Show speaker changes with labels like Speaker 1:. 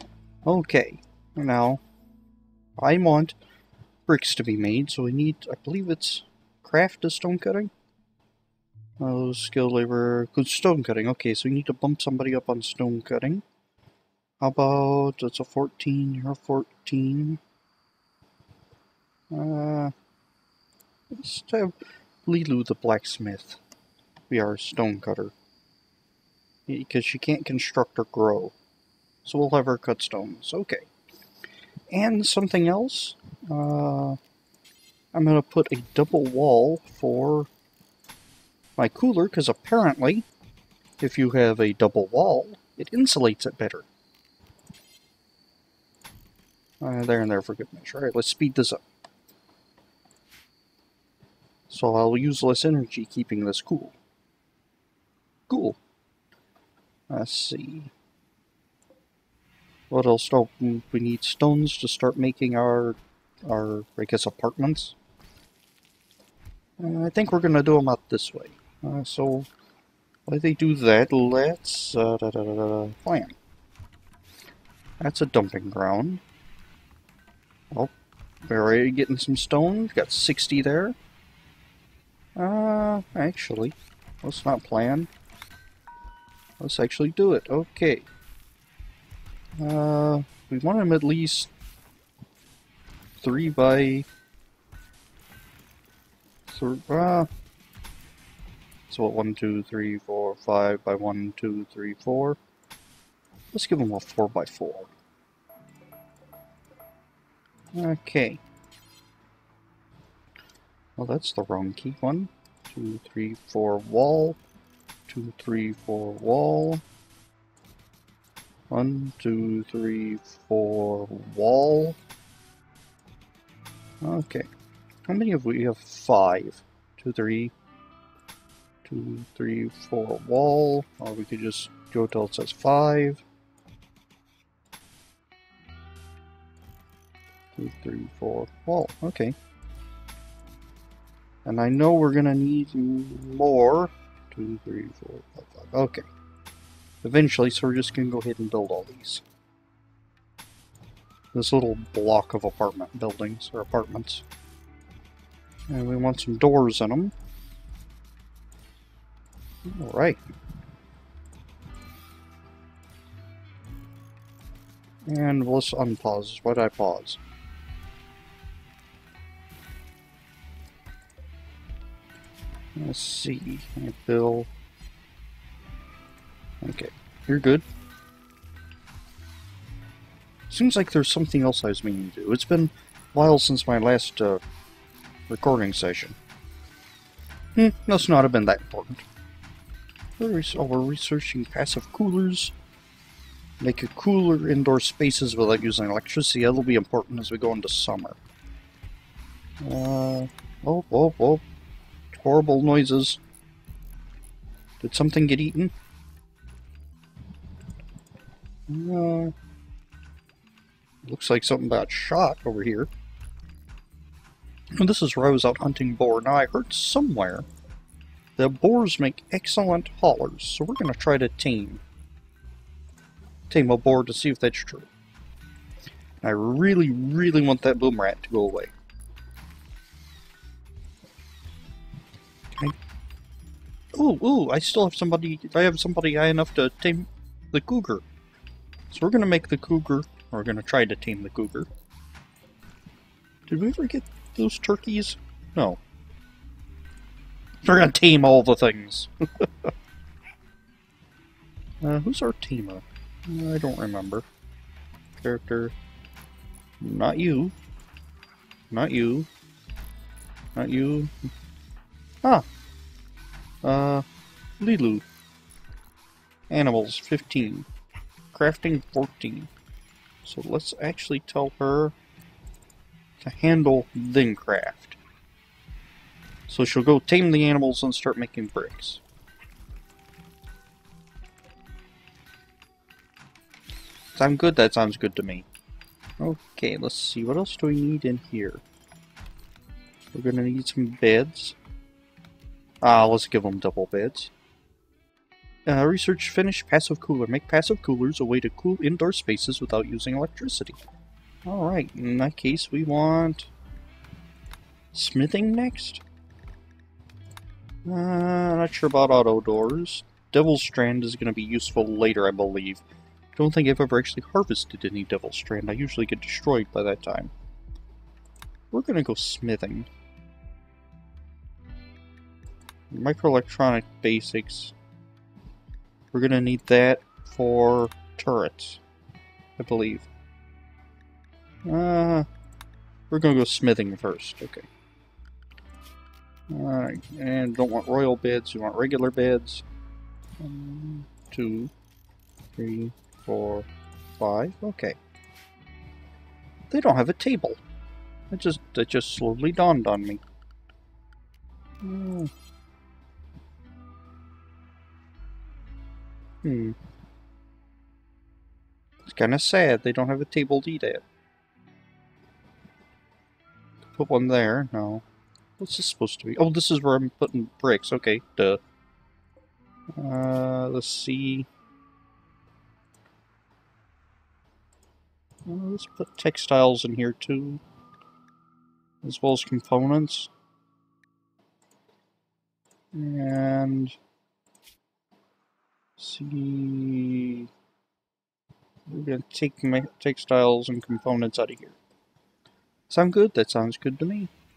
Speaker 1: Okay, now, I want bricks to be made, so we need, I believe it's craft of stone cutting? Oh, skilled labor, good stone cutting, okay, so we need to bump somebody up on stone cutting. How about, it's a 14, you're a 14. Uh, let's have Lilu the blacksmith be our stone cutter. Because she can't construct or grow. So we'll have her cut stones. Okay. And something else. Uh, I'm going to put a double wall for my cooler, because apparently, if you have a double wall, it insulates it better. Uh, there and there for good measure. Alright, let's speed this up. So I'll use less energy keeping this cool. Cool. Let's see. What else? Oh, we need stones to start making our, our I guess, apartments. Uh, I think we're going to do them out this way. Uh, so, while they do that, let's uh, da, da, da, plan. That's a dumping ground. Oh, we're already getting some stone. We've got 60 there. Uh, actually, let's not plan. Let's actually do it. Okay. Uh, we want them at least three by three. Uh, so what? One, two, three, four, five by one, two, three, four. Let's give them a four by four. Okay. Well, that's the wrong key. One, two, three, four, wall two, three, four, wall. One, two, three, four, wall. Okay. How many have we? have five. Two, three, two, three, four, wall. Or we could just go till it says five. Two, three, four, wall. Okay. And I know we're gonna need more two, three, four, five, five. Okay. Eventually, so we're just going to go ahead and build all these. This little block of apartment buildings, or apartments. And we want some doors in them. Alright. And let's unpause. Why did I pause? Let's see. Bill. Okay, you're good. Seems like there's something else I was meaning to do. It's been a while since my last uh, recording session. Hmm, must not have been that important. We're, oh, we're researching passive coolers. Make a cooler indoor spaces without using electricity. That'll be important as we go into summer. Uh, oh, oh, oh horrible noises. Did something get eaten? Uh, looks like something got shot over here. This is where I was out hunting boar. Now I heard somewhere that boars make excellent haulers, so we're going to try to tame tame a boar to see if that's true. I really, really want that boom rat to go away. Ooh, ooh, I still have somebody, I have somebody high enough to tame the cougar. So we're gonna make the cougar, we're gonna try to tame the cougar. Did we ever get those turkeys? No. We're gonna tame all the things. uh, who's our tamer? I don't remember. Character. Not you. Not you. Not you. Ah, uh, Lilu. Animals, 15. Crafting, 14. So let's actually tell her to handle, then craft. So she'll go tame the animals and start making bricks. Sound good? That sounds good to me. Okay, let's see. What else do we need in here? We're gonna need some beds. Ah, let's give them double beds. Uh, research finished. Passive cooler. Make passive coolers a way to cool indoor spaces without using electricity. Alright, in that case we want... Smithing next? Uh, not sure about auto doors. Devil's Strand is going to be useful later, I believe. Don't think I've ever actually harvested any Devil's Strand. I usually get destroyed by that time. We're going to go smithing. Microelectronic basics. We're going to need that for turrets, I believe. Uh, we're going to go smithing first. Okay. Alright, and don't want royal beds, we want regular beds. One, two, three, four, five. Okay. They don't have a table. It just it just slowly dawned on me. Hmm. Hmm. It's kind of sad they don't have a table to eat at. Put one there. No. What's this supposed to be? Oh, this is where I'm putting bricks. Okay, duh. Uh, let's see. Uh, let's put textiles in here too, as well as components. And see, we're gonna take my textiles and components out of here. Sound good? That sounds good to me.